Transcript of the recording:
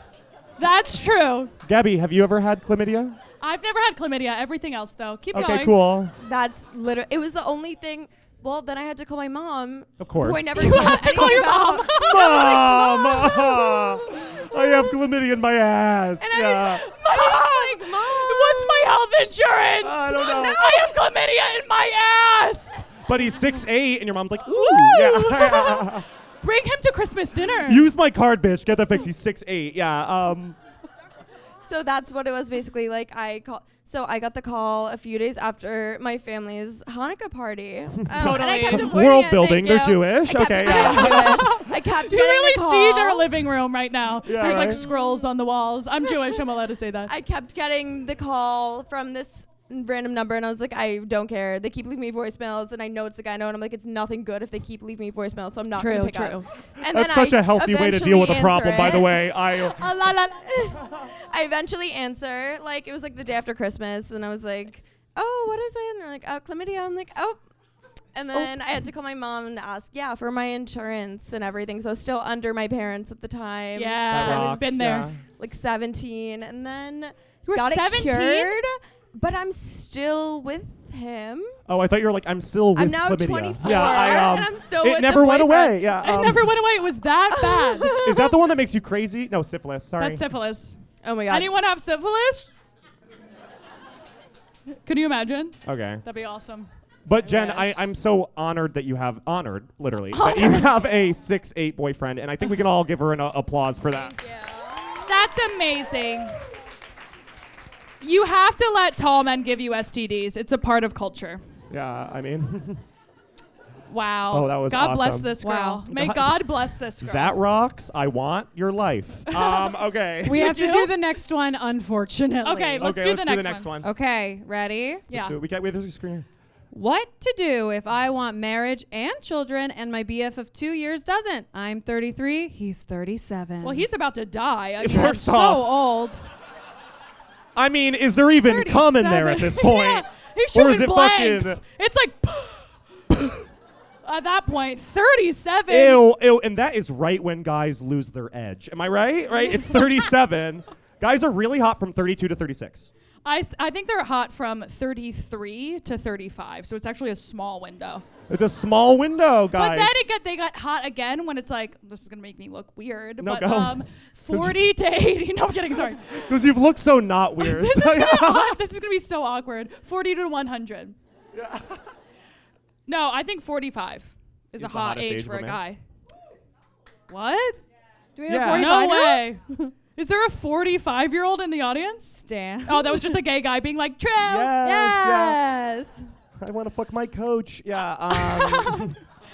That's true. Gabby, have you ever had chlamydia? I've never had chlamydia. Everything else, though. Keep okay, going. cool. That's literally. It was the only thing. Well, then I had to call my mom. Of course. Who I never You told have to call anything your mom. about. Mom, I have chlamydia in my ass. yeah. My mom. What's my health insurance? I don't know. I have chlamydia in my ass. But he's six eight, and your mom's like, ooh, Woo! yeah. Bring him to Christmas dinner. Use my card, bitch. Get that fixed. He's six eight. Yeah. Um. So that's what it was basically like. I call. So I got the call a few days after my family's Hanukkah party. Um, And I Totally. kept avoiding World it, building. thank They're you. Jewish. I kept Okay, avoiding yeah. Jewish. I kept you getting really the call. see their living room right now. Yeah, There's like right. scrolls on the walls. I'm Jewish. I'm allowed to say that. I kept getting the call from this random number, and I was like, I don't care. They keep leaving me voicemails, and I know it's a guy. No, and I'm like, it's nothing good if they keep leaving me voicemails, so I'm not True, gonna pick true. up. And That's then such I a healthy way to deal with a eventually problem, answer by the it. way. I Ah, la, la. I eventually answer. Like it was like the day after Christmas, and I was like, "Oh, what is it?" And they're like, "Oh, chlamydia." I'm like, "Oh." And then I had to call my mom and ask, yeah, for my insurance and everything. So I was still under my parents at the time. Yeah, I That was rocks. been there. like 17, and then You were got 17? it cured. But I'm still with him. Oh, I thought you were like, I'm still with I'm now chlamydia. 24, Yeah, I, um, and I'm still It with the never went boyfriend. away. Yeah. I um, never went away. It was that bad. Is that the one that makes you crazy? No, syphilis. Sorry. That's syphilis. Oh my god. Anyone have syphilis? Can you imagine? okay. That'd be awesome. But Jen, I, I'm so honored that you have honored, literally, that you have a six eight boyfriend, and I think we can all give her an uh, applause for that. That's amazing. You have to let tall men give you STDs. It's a part of culture. Yeah, I mean, Wow. Oh, that was God bless awesome. this girl. Wow. May God bless this girl. that rocks. I want your life. Um, okay. We have to you? do the next one, unfortunately. Okay, let's okay, do let's the do next the next one. Okay, ready? Yeah. So we got wait. There's a screener. What to do if I want marriage and children and my BF of two years doesn't? I'm 33, he's 37. Well, he's about to die. I mean, First that's so off, old. I mean, is there even cum in there at this 37. point? yeah. He's Or shooting is it blanks. fucking- It's like at that point, 37. Ew, ew, and that is right when guys lose their edge. Am I right? Right? It's 37. guys are really hot from 32 to 36. I, s- I think they're hot from 33 to 35, so it's actually a small window. It's a small window, guys. But then it got they got hot again when it's like this is gonna make me look weird. No, but go. um, 40 to 80. No, I'm kidding. Sorry. Because you've looked so not weird. this is gonna aw- this is gonna be so awkward. 40 to 100. no, I think 45 is, Is the a hot hottest age age for for a men. guy. What? do we have Yeah. a 45 No year old? way. Is there a 45 year old in the audience? Damn. Oh, that was just a gay guy being like, Trev. yes. I want to fuck my coach. Yeah. Um,